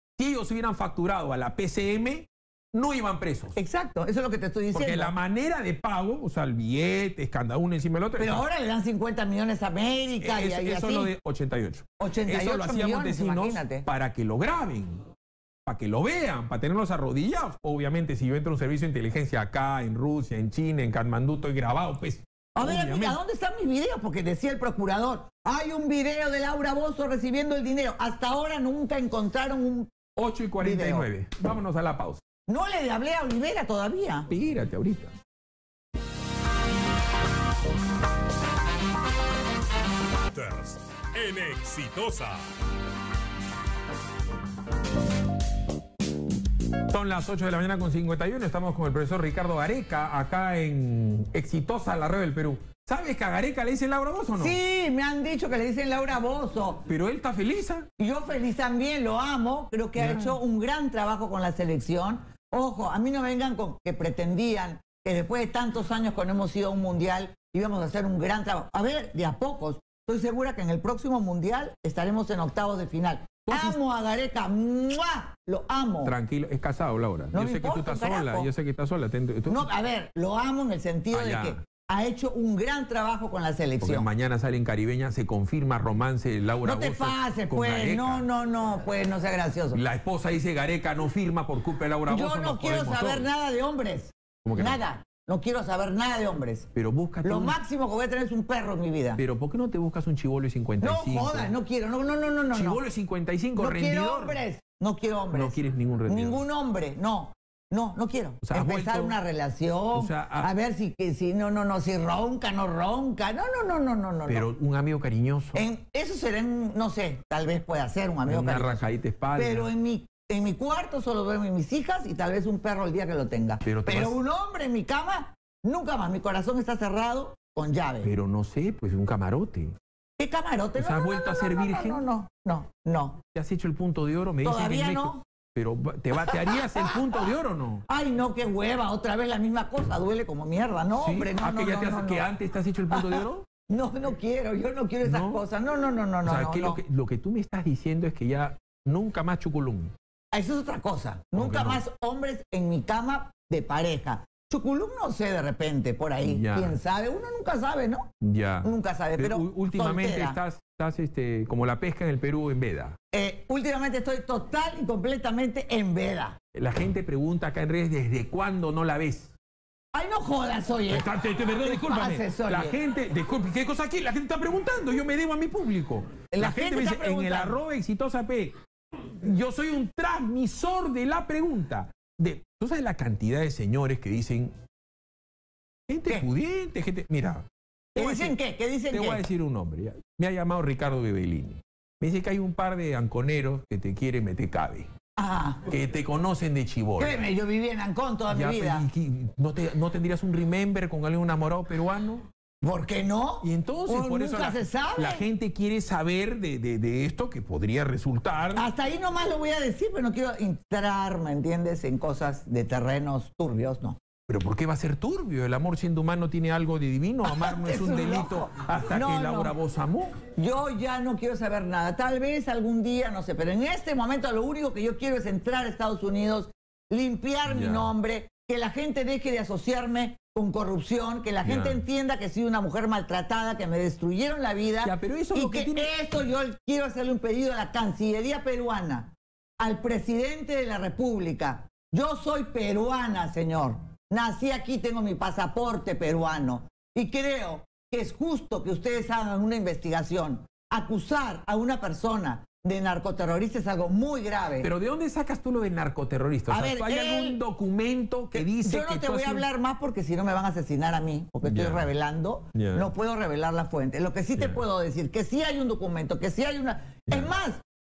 Si ellos hubieran facturado a la PCM, no iban presos. Exacto, eso es lo que te estoy diciendo. Porque la manera de pago, o sea, el billete, es cada uno encima del otro. Pero ahora le dan 50 millones a América y, es- y eso así. es lo de 88. 88 eso lo hacía millones, imagínate. para que lo graben, para que lo vean, para tenerlos arrodillados. Obviamente, si yo entro a un servicio de inteligencia acá, en Rusia, en China, en Katmandú, estoy grabado, pues. A ver, amiga, ¿dónde están mis videos? Porque decía el procurador, hay un video de Laura Bozo recibiendo el dinero. Hasta ahora nunca encontraron un... 8 y 49. Vámonos a la pausa. No le hablé a Olivera todavía. Pírate ahorita. En Exitosa. Son las 8 de la mañana con 51. Estamos con el profesor Ricardo Gareca acá en Exitosa, la red del Perú. ¿Sabes que a Gareca le dicen Laura Bozo o no? Sí, me han dicho que le dicen Laura Bozo. Pero él está feliz. ¿ah? Yo feliz también, lo amo. Creo que ha hecho un gran trabajo con la selección. Ojo, a mí no vengan con que pretendían que después de tantos años que no hemos ido a un mundial íbamos a hacer un gran trabajo. A ver, de a pocos. Estoy segura que en el próximo mundial estaremos en octavos de final. Amo a Gareca, ¡mua! lo amo. Tranquilo, es casado, Laura. No yo sé que tú estás sola, yo sé que estás sola. No, a ver, lo amo en el sentido de que ha hecho un gran trabajo con la porque selección. mañana sale en Caribeña, se confirma romance Laura No te Bozzo pases, pues. Gareca. No, no, no, pues no sea gracioso. La esposa dice Gareca no firma por culpa de Laura Yo no quiero saber todos. nada de hombres. ¿Cómo que no? Nada. No quiero saber nada de hombres. Pero búscate Lo un- máximo que voy a tener es un perro en mi vida. Pero ¿por qué no te buscas un chivolo No 55? jodas, no quiero. No, no, no, no, no. Chivolo No, de 55, no rendidor. quiero hombres. No quiero hombres. No quieres ningún rendidor. Ningún hombre, no. No, no quiero. O sea, has Empezar vuelto- una relación. O sea, a... a- ver si, que, si no, no, no, si ronca, no ronca. No, no, no, no, no, no. Pero no. un amigo cariñoso. En, eso será, en, no sé, tal vez pueda ser un amigo una cariñoso. rajadita de espalda. Pero en mi, en mi cuarto solo duermen mis hijas y tal vez un perro el día que lo tenga. Pero te vas- un hombre en mi cama, nunca más. Mi corazón está cerrado con llave. Pero no sé, pues un camarote. ¿Qué camarote? O sea, ¿has vuelto a ser no, virgen? No, no, no, no. ¿Te has hecho el punto de oro? Me dicen que Todavía no. Pero ¿te, va- ¿te harías el punto de oro o no? Ay, no, qué hueva, otra vez la misma cosa, duele como mierda. No, ¿Sí? hombre, no, ¿Ah, no, que, ya no, te has- no, que no. antes te has hecho el punto de oro? No, no quiero, yo no quiero esas ¿No? cosas. No, no, no, no, no, o sea, no, que no. Lo, que, lo que tú me estás diciendo es que ya nunca más chuculum. Eso es otra cosa. ¿Cómo Nunca no? más hombres en mi cama de pareja. Chuculum no sé de repente, por ahí. Ya. ¿Quién sabe? Uno nunca sabe, ¿no? Ya. Nunca sabe, pero u- últimamente soltera. estás, estás este, como la pesca en el Perú en veda. Eh, últimamente estoy total y completamente en veda. La gente pregunta acá en redes desde cuándo no la ves. Ay, no jodas, oye. Está- te- te- perdón, ¿Qué discúlpame. pases? La gente, disculpe, ¿qué cosa aquí? La gente está preguntando, yo me debo a mi público. La La, gente, gente me dice, en el arroba exitosa P, yo soy un transmisor de la pregunta. De, ¿Tú sabes la cantidad de señores que dicen, gente ¿Qué? pudiente, gente... Mira, ¿Qué dicen decir- qué? ¿Qué dicen Te voy a decir un nombre. ya. Me ha llamado Ricardo Bebelini. Me dice que hay un par de anconeros que te quieren meter cabe. Ah, que te conocen de chivolo. créeme, yo viví en Ancón toda Ya, mi vida. ¿no, te- ¿No tendrías un remember con alguien enamorado peruano? ¿Por qué no? Y entonces, por eso nunca la, se sabe. la gente quiere saber de, de- de esto que podría resultar. Hasta ahí nomás lo voy a decir, pero no quiero entrar, ¿me entiendes?, en cosas de terrenos turbios, no. Pero ¿por qué va a ser turbio? El amor siendo humano tiene algo de divino. Amar no es Es un un delito hasta No, que no. Laura vos amó. Yo ya no quiero saber nada. Tal vez algún día, no sé, pero en este momento lo único que yo quiero es entrar a Estados Unidos, limpiar mi Ya. nombre, que la gente deje de asociarme con corrupción, que la gente entienda que soy una mujer maltratada, que me destruyeron la vida. Pero eso y lo que que tiene- esto yo quiero hacerle un pedido a la Cancillería peruana, al presidente de la República. Yo soy peruana, señor. Nací aquí, tengo mi pasaporte peruano. Y creo que es justo que ustedes hagan una investigación. Acusar a una persona de narcoterrorista es algo muy grave. Pero ¿de dónde sacas tú lo de narcoterrorista? O A sea, ver, ¿hay él- algún documento que dice Yo no que te tú voy a hablar más porque si no me van a asesinar a mí, porque estoy revelando. No puedo revelar la fuente. Lo que sí te puedo decir, que sí hay un documento, que sí hay una... Es más,